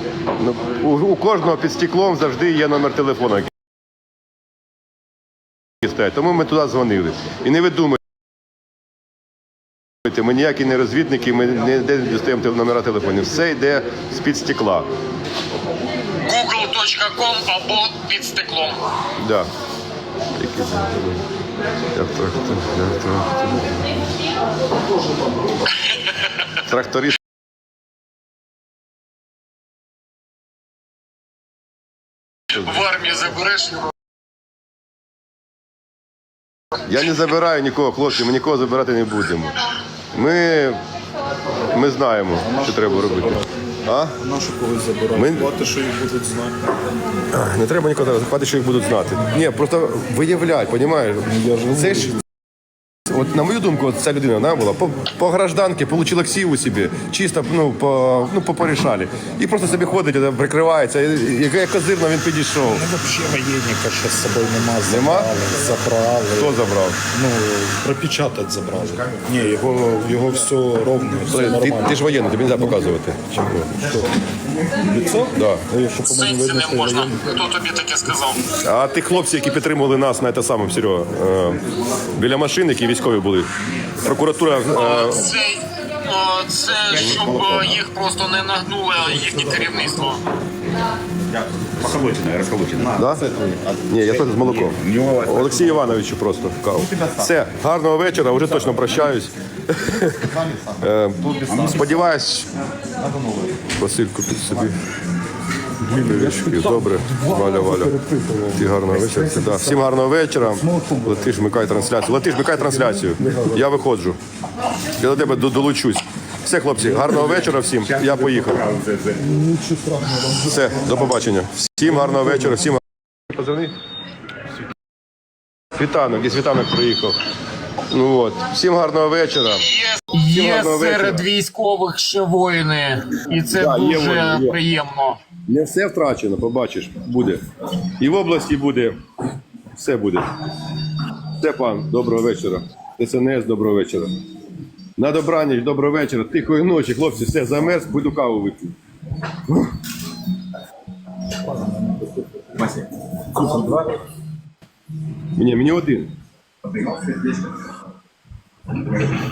Ну, у, у кожного під стеклом завжди є номер телефону, стоять. Тому ми туди дзвонили. І не ви думайте, ми ніякі не розвідники, ми не дістаємо номера телефонів. Все йде з-під стекла. google.com або під стеклом. Да. Тракторист. В армію забереш. Я не забираю нікого, хлопці, ми нікого забирати не будемо. Ми, ми знаємо, що треба робити. А? Нашу когось забирають. Ми- Плати, що їх будуть знати. Не треба нікого забирати, що їх будуть знати. Ні, просто виявляй, розумієш? Це ж. От на мою думку, от ця людина вона була по, по гражданці, отримала ксиву собі, чисто ну, по, ну, по порішалі. І просто собі ходить, прикривається. І- як козирно він підійшов. Ну, взагалі воєнника ще з собою нема. Нема? Забрали. Хто забрав? Ну, пропечатать забрали. Ні, його, його все ровно, все Ти, ти, ж воєнний, тобі не треба показувати. Лицо? Да. Сенсі видно, не що можна. Хто тобі таке сказав? А тих хлопців, які підтримували нас на те саме, Серега, е, біля машин, які військові були. Прокуратура. е, Це, о, це щоб е, їх просто не нагнуло їхнє керівництво. Розколочена. Да? Ні, я теж з молоком. Олексію Івановичу просто каву. Все, гарного вечора, вже точно прощаюсь. Е, Сподіваюсь, Василь купить собі. Річки. Добре, Валя, Валя. Ти гарного вечора. Да. Всім гарного вечора. Летиш, вмикай трансляцію. Летиш, вмикай трансляцію. Я виходжу. Я до тебе долучусь. Все, хлопці, гарного вечора всім. Я поїхав. Все, до побачення. Всім гарного вечора, всім Позвони. Світанок, і світанок приїхав. Ну от. Всім гарного вечора. Є, є гарного серед вечора. військових ще воїни, і це Да, є дуже воїни, є. приємно. Не все втрачено, побачиш, буде. І в області буде. Все буде. Степан, доброго вечора. СНС, доброго вечора. На добраніч, доброго вечора. Тихої ночі, хлопці, все, замерз, буду каву випити. Ні, мені один. a big outfit.